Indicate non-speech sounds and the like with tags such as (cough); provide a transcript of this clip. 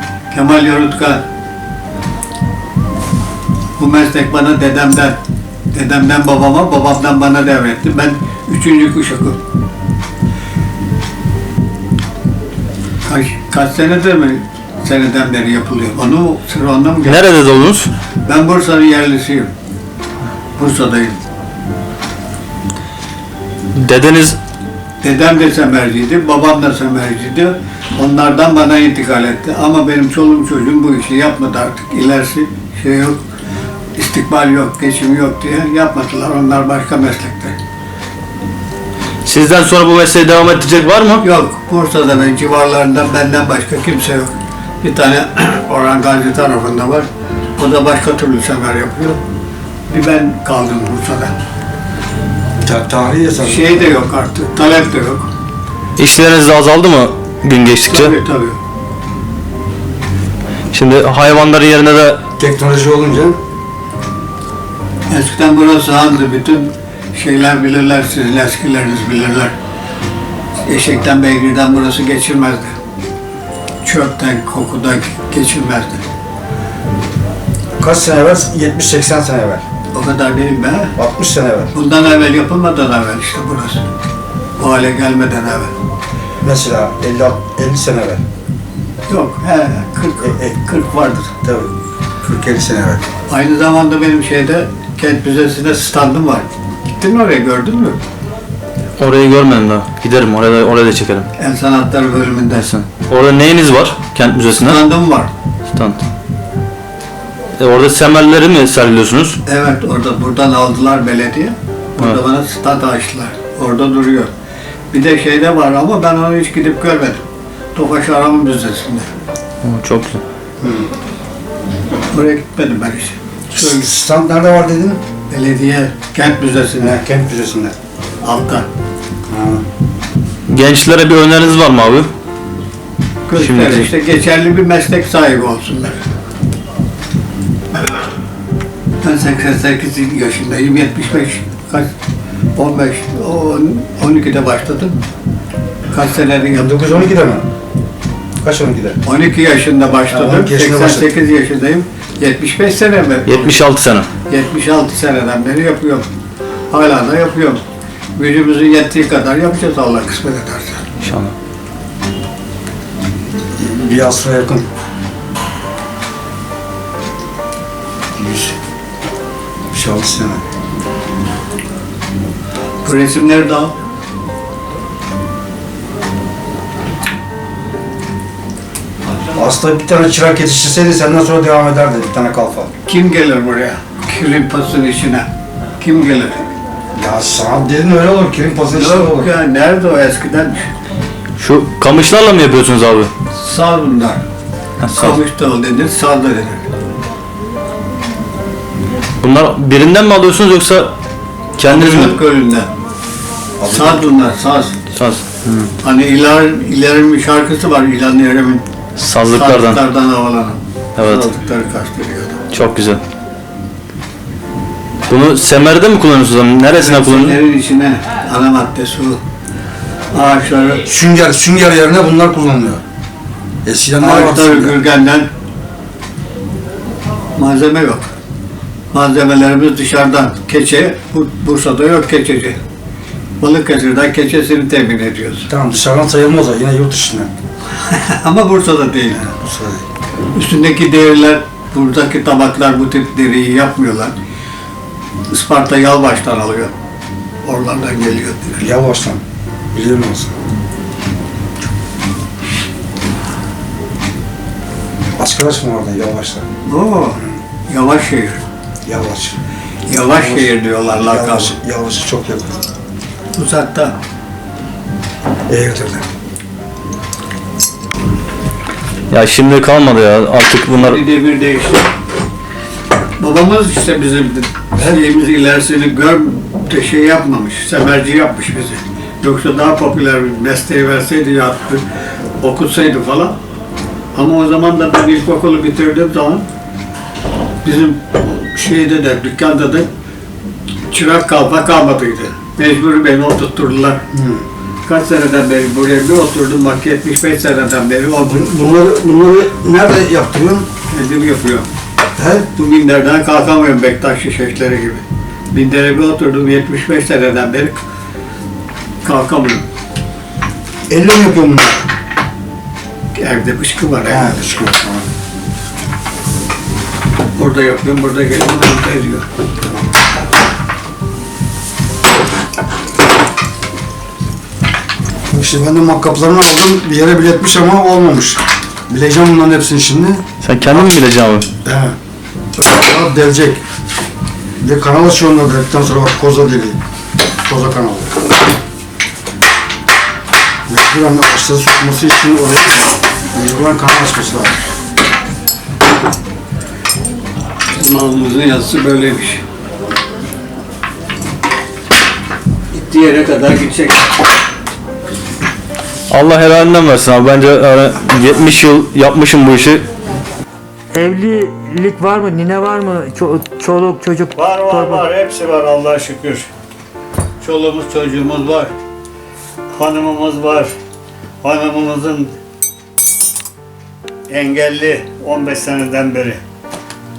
Kemal Yorutkan. Bu meslek bana dedemden, dedemden babama, babamdan bana devretti. Ben üçüncü kuşakım. Kaç, kaç senedir mi seneden beri yapılıyor? Onu sıra onda mı geldi? Nerede doğdunuz? Ben Bursa'nın yerlisiyim. Bursa'dayım. Dedeniz Dedem de semerciydi, babam da semerciydi. Onlardan bana intikal etti. Ama benim çoluğum çocuğum bu işi yapmadı artık. İlerisi şey yok, istikbal yok, geçim yok diye yapmadılar. Onlar başka meslekte. sizden sonra bu mesleği devam ettirecek var mı? Yok, Bursa'da ve civarlarında benden başka kimse yok. Bir tane (clears throat) Orhan Gazi tarafında var. O da başka türlü semer yapıyor. Bir ben kaldım Bursa'da. Ta tarihi yazar. Şey de yok artık, talep de yok. İşleriniz de azaldı mı gün geçtikçe? Tabii tabii. Şimdi hayvanların yerine de Teknoloji olunca Eskiden burası handı. Bütün şeyler bilirler, sizin eskileriniz bilirler. Eşekten beygirden burası geçilmezdi. Çöpten, kokudan geçilmezdi. kaç sene evvel? 70-80 sene evvel. O kadar değil be. 60 sene evvel. Bundan evvel yapılmadan evvel işte burası. O hale gelmeden evvel. Mesela 50, 50 sene evvel. Yok, he, 40, E, e. 40 vardır. Tabii. 40-50 sene evvel. Aynı zamanda benim şeyde, Kent Müzesi'nde standım var. Gittin mi oraya, gördün mü? orayı görmedim daha. Giderim oraya da, oraya da çekelim. El Sanatları bölümünde. Neyse. Orada neyiniz var kent müzesinde? Standım var. Stand. E, orada semerleri mi sergiliyorsunuz? Evet orada buradan aldılar belediye. Burada Evet. bana stat açtılar. Orada duruyor. Bir de şeyde var ama ben onu hiç gidip görmedim. Tofaş Aram'ın Müzesi'nde. Oo, çok güzel. Oraya gitmedim ben hiç. Şöyle Stand nerede var dedin? belediye kent müzesinde Kent Müzesi'nde. altta. Ha. Gençlere bir öneriniz var mı abi? Şimdi- işte geçerli bir meslek sahibi olsunlar. Ben 88 yaşındayım, 75, kaç, 15, on- 12'de başladım. Kaç senedir yaptım? 1912'de mi? Kaç 12'de? 12 yaşında başladım, Ha, 12 yaşında 88 yaşındayım. 75 sene mi? 76 sene. 76 seneden beri yapıyorum. Hala da yapıyorum. Gücümüzün yettiği kadar yapacağız Allah kısmet ederse. İnşallah. Bir asra yakın. 100. 76 sene. Resimleri de al. Aslında bir tane çırak yetiştirseydi senden sonra devam ederdi bir tane kalfa. Kim gelir buraya? Kirin pasın içine. Kim gelir? Ya sanat dedin öyle olur. Kirin işte Yok olur. ya nerede o eskiden? Şu kamışlarla mı yapıyorsunuz abi? Sağ bunlar. Ha, sağ. Kamış dalı denir, sağ da denir. Bunlar birinden mi alıyorsunuz yoksa kendiniz mi? Gölü'nden. Saz bunlar, saz. Saz. Hani İlhan, İlhan'ın bir şarkısı var, İlhan Yerem'in. Sazlıklardan. Sazlıklardan havalanan. Evet. Sazlıkları kastediyordu. Çok güzel. Bunu semerde mi kullanıyorsunuz? abi? Neresine kullanıyorsunuz? Resimlerin içine ana madde su. Ağaçları, Sünger, sünger yerine bunlar kullanılıyor. Eskiden ne ağaçları gürgenden malzeme yok. Malzemelerimiz dışarıdan. Keçe, Bu- Bursa'da yok keçeci. Balıkesir'den keçesini temin ediyoruz. Tamam dışarıdan sayılmaz o yine yurt dışından. (laughs) Ama Bursa'da değil. Bu sırada değil. Üstündeki devirler, buradaki tabaklar bu tip deriyi yapmıyorlar. Isparta Yalvaç'tan alıyor. Oralardan geliyor. Yavaştan. Biliyorum olsun. Askaraş mı orada yavaştan? Oo, yavaş şehir. Yavaş. Yavaş şehir diyorlar lakabı. Yavaş, yavaş çok yakın. Uzakta. Eğirdir'de. Ya şimdi kalmadı ya. Artık bunlar Bir devir değişti. Babamız işte bizim şeyimiz ilerisini gör şey yapmamış, semerci yapmış bizi. Yoksa daha popüler bir mesleği verseydi ya okutsaydı falan. Ama o zaman da ben ilkokulu bitirdiğim zaman bizim şeyde de dükkanda da çırak kalfa kalmadıydı. Mecbur beni oturtturdular. kaç seneden beri buraya bir oturdum bak 75 seneden beri o Bunları, bunları nerede yaptırıyorsun? kendim yapıyorum. He? Bu minderden kalkamıyorum Bektaş şişeşleri gibi. Mindere bir oturdum 75 seneden beri kalkamıyorum. Elle mi yapıyorsun bunları? Evde bışkı var Ha, teşekkür ederim. Burada yapıyorum, burada geliyorum, burada ediyor. İşte ben de makkaplarını aldım. Bir yere biletmiş ama olmamış. Bileceğim bunların hepsini şimdi. Sen kendin mi bileceksin abi? He. Rahat delecek. Bir de kanal açıyor onlar dedikten sonra bak koza deliği. Koza kanalı. Mecburen aşağı sokması için oraya mecburen kanal açması lazım. Malımızın yazısı böyleymiş. Gittiği yere kadar gidecek. Allah helalinden versin abi. Bence yani 70 yıl yapmışım bu işi. Evlilik var mı? Nine var mı? Ço- çoluk çocuk. Var var torba- var, hepsi var Allah'a şükür. Çoluğumuz çocuğumuz var. Hanımımız var. Hanımımızın engelli 15 seneden beri.